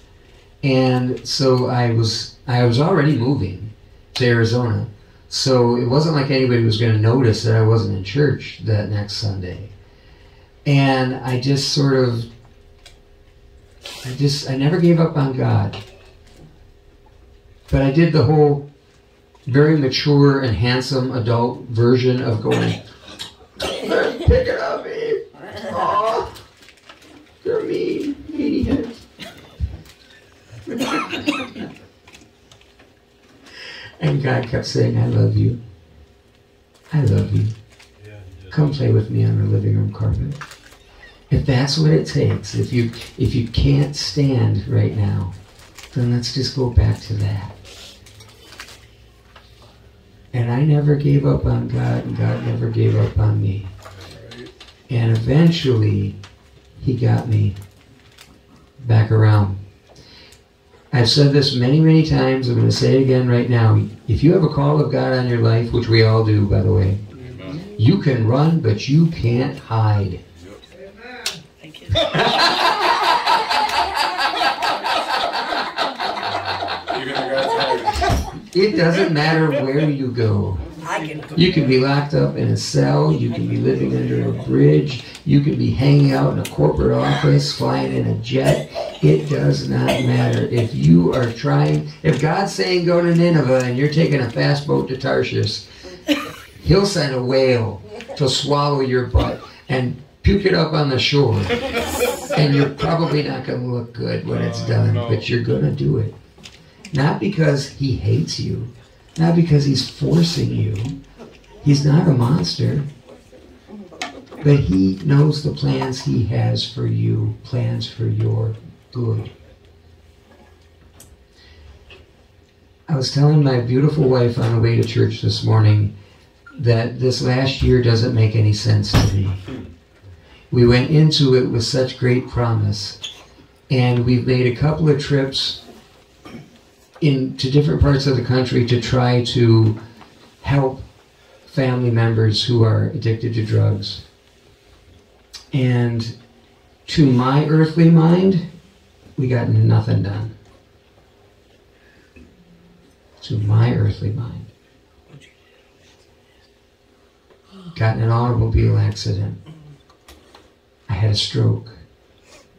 And so I was I was already moving to Arizona. So it wasn't like anybody was going to notice that I wasn't in church that next Sunday. And I just sort of I just I never gave up on God. But I did the whole very mature and handsome adult version of going pick it up, babe. Aw, you're mean, meanie head. And God kept saying, I love you. I love you. Come play with me on the living room carpet. If that's what it takes, if you if you can't stand right now, then let's just go back to that. And I never gave up on God, and God never gave up on me. And eventually, He got me back around. I've said this many, many times. I'm going to say it again right now. If you have a call of God on your life, which we all do, by the way, Amen. You can run, but you can't hide. Thank you. Even the guys hiding. It doesn't matter where you go. I can. You can be locked up in a cell. You can be living under a bridge. You can be hanging out in a corporate office, flying in a jet. It does not matter. If you are trying, if God's saying go to Nineveh and you're taking a fast boat to Tarshish, He'll send a whale to swallow your butt and puke it up on the shore. And you're probably not going to look good when it's oh, done, but you're going to do it. Not because He hates you, not because He's forcing you. He's not a monster. But he knows the plans he has for you, plans for your good. I was telling my beautiful wife on the way to church this morning that this last year doesn't make any sense to me. We went into it with such great promise, and we've made a couple of trips into different parts of the country to try to help family members who are addicted to drugs. And to my earthly mind, we got nothing done. To my earthly mind. Got in an automobile accident. I had a stroke.